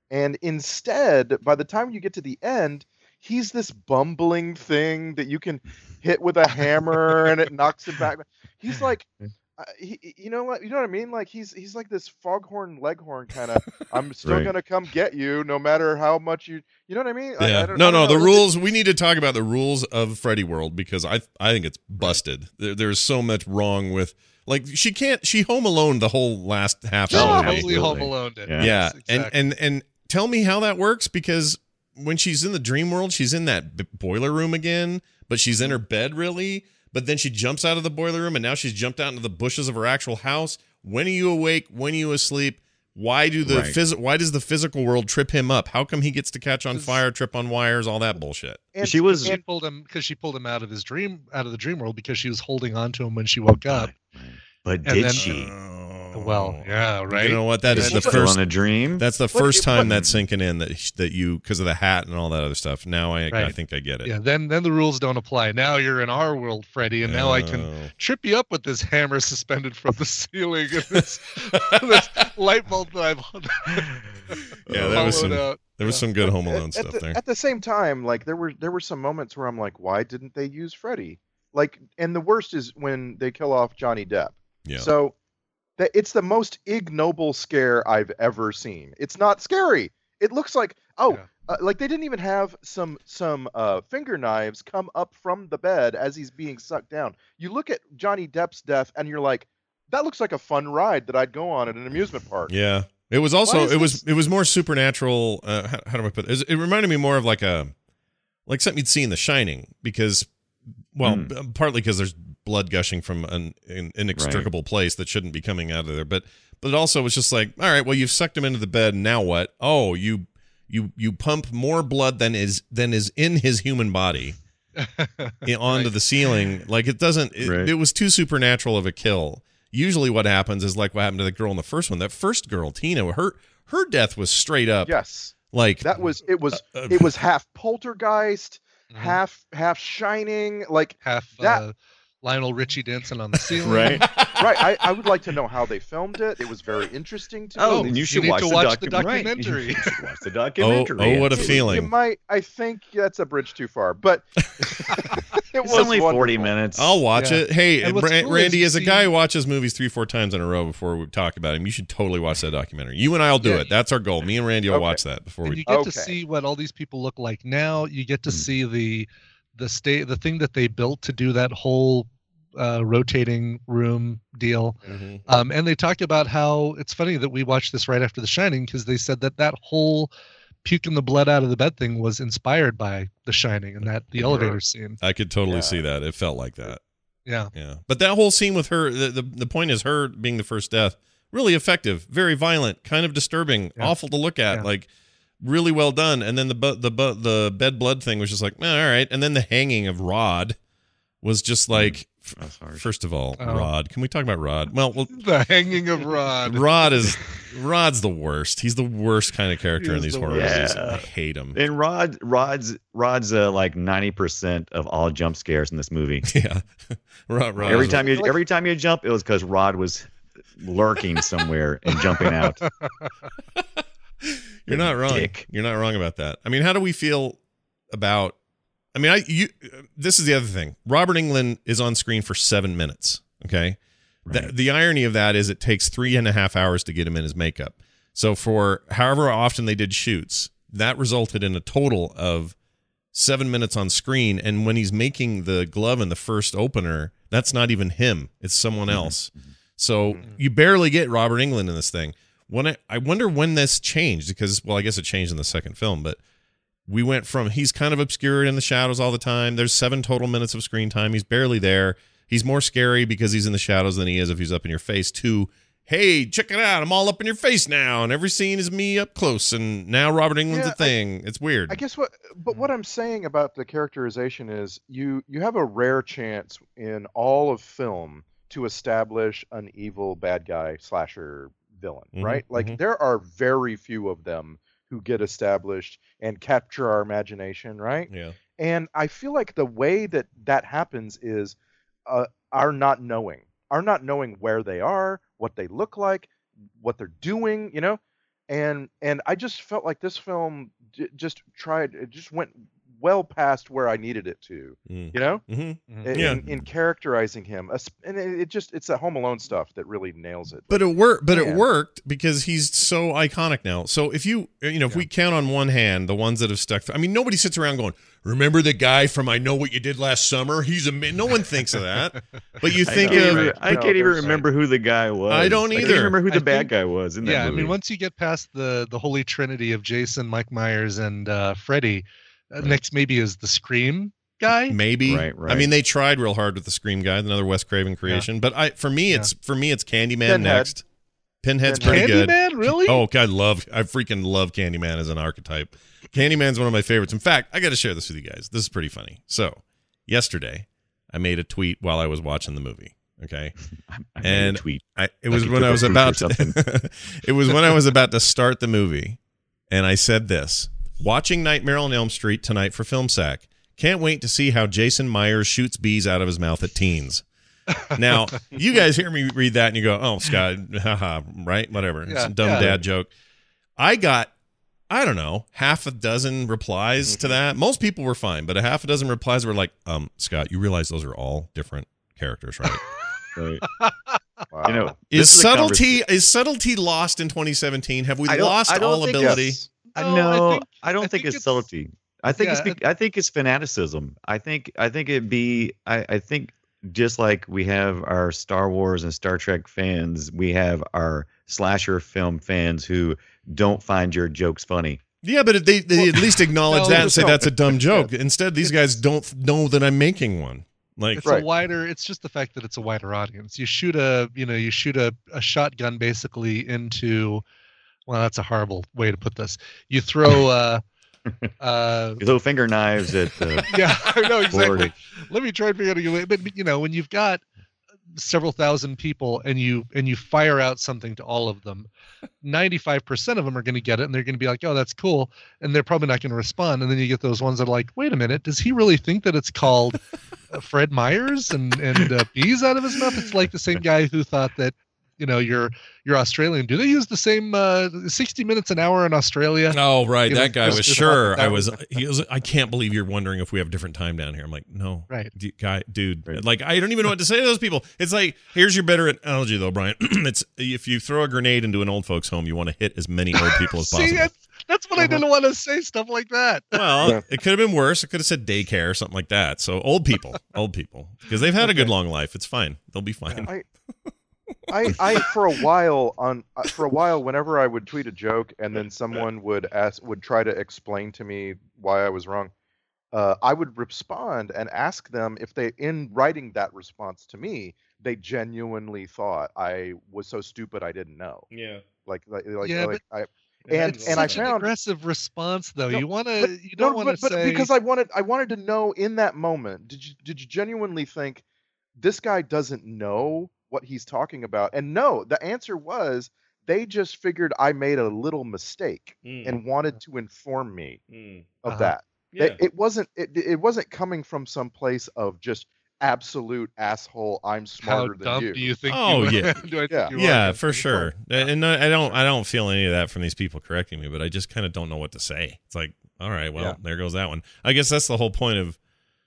And instead, by the time you get to the end, he's this bumbling thing that you can hit with a hammer and it knocks him back. He's like, uh, he, he- you know what? You know what I mean? Like he's he's like this foghorn leghorn kind of. I'm still Right. gonna come get you, no matter how much you. You know what I mean? I- I Yeah. don't- no, I no. don't The know. rules. We need to talk about the rules of Freddy World because I I think it's busted. There, there's so much wrong with like she can't she home alone the whole last half Yeah. hour. Oh, maybe. totally home alone. did. Yeah. yeah Yes, exactly. and and and tell me how that works because when she's in the dream world she's in that b- boiler room again but she's in her Mm-hmm. bed really but then she jumps out of the boiler room and now she's jumped out into the bushes of her actual house when are you awake when are you asleep why do the Right. phys- why does the physical world trip him up how come he gets to catch on Does- fire trip on wires all that bullshit And- She was- she and- pulled him because she pulled him out of his dream, out of the dream world because she was holding on to him when she woke up. But And did then- she? Well, yeah, Oh. right. you know what uh, that is Yeah, the but- Still first on a dream. that's the But first it- time but- that's sinking in that that you because of the hat and all that other stuff now i, I Right. think i get it yeah, then then the rules don't apply. Now you're in our world, Freddy, and now I can Oh. trip you up with this hammer suspended from the ceiling and this, Oh. this light bulb that I've Yeah, that was hollowed some- out. There was some good Home Alone at, at stuff the, there. At the same time, like there were there were some moments where I'm like, why didn't they use Freddy? Like, and the worst is when they kill off Johnny Depp. yeah. So that it's the most ignoble scare I've ever seen. It's not scary. It looks like oh, Yeah. uh, like they didn't even have some some uh, finger knives come up from the bed as he's being sucked down. You look at Johnny Depp's death and you're like, that looks like a fun ride that I'd go on at an amusement park. yeah. It was also Why is it was this- it was more supernatural. Uh, how, how do I put this? It reminded me more of like a like something you'd see in The Shining because well Mm. b- partly because there's blood gushing from an, an inextricable place that shouldn't be coming out of there, but but it also was just like all right, well you've sucked him into the bed. Now what? Oh you you you pump more blood than is than is in his human body i- onto Right. the ceiling. Like it doesn't. It, Right. it was too supernatural of a kill. Usually, what happens is like what happened to the girl in the first one. That first girl, Tina, her her death was straight up Yes, like that was it was uh, uh, it was half poltergeist, Mhm. Mm-hmm. half half shining. Like half That- uh, Lionel Richie dancing on the ceiling. right. right, I, I would like to know how they filmed it. It was very interesting to Oh, me. then you you should need watch, to the, watch the docu- right. documentary. You should watch the oh, documentary. oh, what a You- feeling! You might. I think that's a bridge too far, but It It's only 40 wonderful. minutes. I'll watch Yeah. it. Hey, And and what's Ra- cool Randy, is as a the- guy who watches movies three, four times in a row before we talk about him, you should totally watch that documentary. You and I'll do Yeah. it. That's our goal. Me and Randy will Okay. watch that before and we. you get Okay. to see what all these people look like now. You get to Mm. Hmm. see the the state the thing that they built to do that whole uh, rotating room deal. Um, and they talked about how it's funny that we watched this right after The Shining because they said that that whole puking the blood out of the bed thing was inspired by The Shining and that the elevator scene. I could totally Yeah. see that. It felt like that. Yeah, Yeah. But that whole scene with her, the, the, the point is her being the first death, really effective, very violent, kind of disturbing, Yeah. awful to look at, Yeah. like really well done. And then the bu- the bu- the bed blood thing was just like, "Eh, all right. And then the hanging of Rod was just like, f- That's harsh. first of all, Mm. Oh. Rod. Can we talk about Rod? Well, well the hanging of Rod. Rod is Rod's the worst. He's the worst kind of character in He is these the horror worst. movies. Yeah. I hate him. And Rod, Rod's, Rod's uh, like ninety percent of all jump scares in this movie. yeah. Rod, Rod every is- time you, Like- every time you jump, it was because Rod was lurking somewhere and jumping out. You're not wrong. Dick. You're not wrong about that. I mean, how do we feel about? I mean, I you. This is the other thing. Robert England is on screen for seven minutes. Okay. The, Right. the irony of that is it takes three and a half hours to get him in his makeup. So for however often they did shoots, that resulted in a total of seven minutes on screen. And when he's making the glove in the first opener, that's not even him. It's someone Mm-hmm. else. So you barely get Robert England in this thing. When I, I wonder when this changed because well, I guess it changed in the second film, but we went from he's kind of obscured in the shadows all the time. There's seven total minutes of screen time. He's barely there. He's more scary because he's in the shadows than he is if he's up in your face. To hey, check it out, I'm all up in your face now, and every scene is me up close. And now Robert England's Yeah, a thing. it's weird. I guess what, but what I'm saying about the characterization is you you have a rare chance in all of film to establish an evil bad guy slasher villain, Mhm, right? Like mhm. there are very few of them who get established and capture our imagination, right? yeah, And I feel like the way that that happens is uh, our not knowing, our not knowing where they are, what they look like, what they're doing, you know. And and I just felt like this film j- just tried, it just went well past where I needed it to, Mm. you know, hmm Mm-hmm. in, Yeah. in, in characterizing him. As- And it it just it's that Home Alone stuff that really nails it. But it worked. But it Man. worked because he's so iconic now. So if you you know if we count on one hand the ones that have stuck. I mean, nobody sits around going, "Remember the guy from I Know What You Did Last Summer? He's a man." No one thinks of that. But you I think can't of even, I No, can't even there's- remember who the guy was. I don't can't either. remember who the I bad think- guy was in that yeah, movie. I mean, once you get past the the holy trinity of Jason, Mike Myers, and uh, Freddy, uh, next maybe is the Scream guy. maybe. Right, right. I mean, they tried real hard with the Scream guy, another Wes Craven creation. But I for me, it's for me, it's Candyman Pinhead. next. Pinhead's Pinhead. pretty good. Candyman, really? Oh, God, love. I freaking love Candyman as an archetype. Candyman's one of my favorites. In fact, I got to share this with you guys. This is pretty funny. So, yesterday, I made a tweet while I was watching the movie. Okay. I made a and- tweet. I, it Like was you when took I a was poop or about to, something. it was when I was about to start the movie and I said this watching Nightmare on Elm Street tonight for Film Sack. Can't wait to see how Jason Myers shoots bees out of his mouth at teens. Now, you guys hear me read that and you go, oh, Scott, haha, right? Whatever. It's Yeah, a dumb yeah. dad joke. I got, I don't know, half a dozen replies Mm-hmm. to that. Most people were fine, but a half a dozen replies were like, um, Scott, you realize those are all different characters, right? Right. Wow. You know, Is this a subtlety is subtlety lost in 2017? Have we I don't- lost I don't all think ability? Yes. No, No, I I, think- don't I think, think it's, it's- subtlety. I think Yeah, it's be, I think it's fanaticism. I think I think it be I, I think just like we have our Star Wars and Star Trek fans, we have our slasher film fans who don't find your jokes funny. Yeah, but they, they at least acknowledge no, that and say no. that's a dumb joke. Instead, these guys don't know that I'm making one. Like it's Right. a wider it's just the fact that it's a wider audience you shoot a you know you shoot a, a shotgun basically into well that's a horrible way to put this you throw uh uh You throw finger knives at the yeah i know exactly board. let me try and figure out a way but but, you know when you've got several thousand people and you and you fire out something to all of them 95% of them are going to get it and they're going to be like oh that's cool and they're probably not going to respond and then you get those ones that are like wait a minute does he really think that it's called uh, fred myers and and uh, bees out of his mouth it's like the same guy who thought that you know you're you're Australian. Do they use the same uh, sixty minutes an hour in Australia? Oh, right. It That was guy just was about sure. that. I was. He was. I can't believe you're wondering if we have different time down here. I'm like, no, Right. D- guy, dude. Right. Like, I don't even know what to say to those people. It's like, here's your better analogy, though, Brian. it's if you throw a grenade into an old folks' home, you want to hit as many old people as See, possible. that's, that's what I didn't want to say. Stuff like that. Well, Yeah. it could have been worse. It could have said daycare or something like that. So old people, old people, because they've had a good long life. It's fine. They'll be fine. I, I, I, for a while on, uh, for a while, whenever I would tweet a joke and then someone would ask, would try to explain to me why I was wrong, uh, I would respond and ask them if they, in writing that response to me, they genuinely thought I was so stupid I didn't know. Yeah. Like, like, like, Yeah, like I, and It's and I such an found aggressive response though. No, you want but- to you don't no, want to but, but say because I wanted I wanted to know in that moment did you did you genuinely think this guy doesn't know what he's talking about and no the answer was they just figured I made a little mistake and wanted to inform me of Hmm. Uh-huh. that They- it wasn't it, it wasn't coming from some place of just absolute asshole I'm how smarter than dumb you do you think? Oh, you, yeah. do I think Yeah. you yeah, are? for sure. And no, I don't, I don't feel any of that from these people correcting me, but I just kind of don't know what to say. It's like, all right, well, Yeah. there goes that one. I guess that's the whole point of.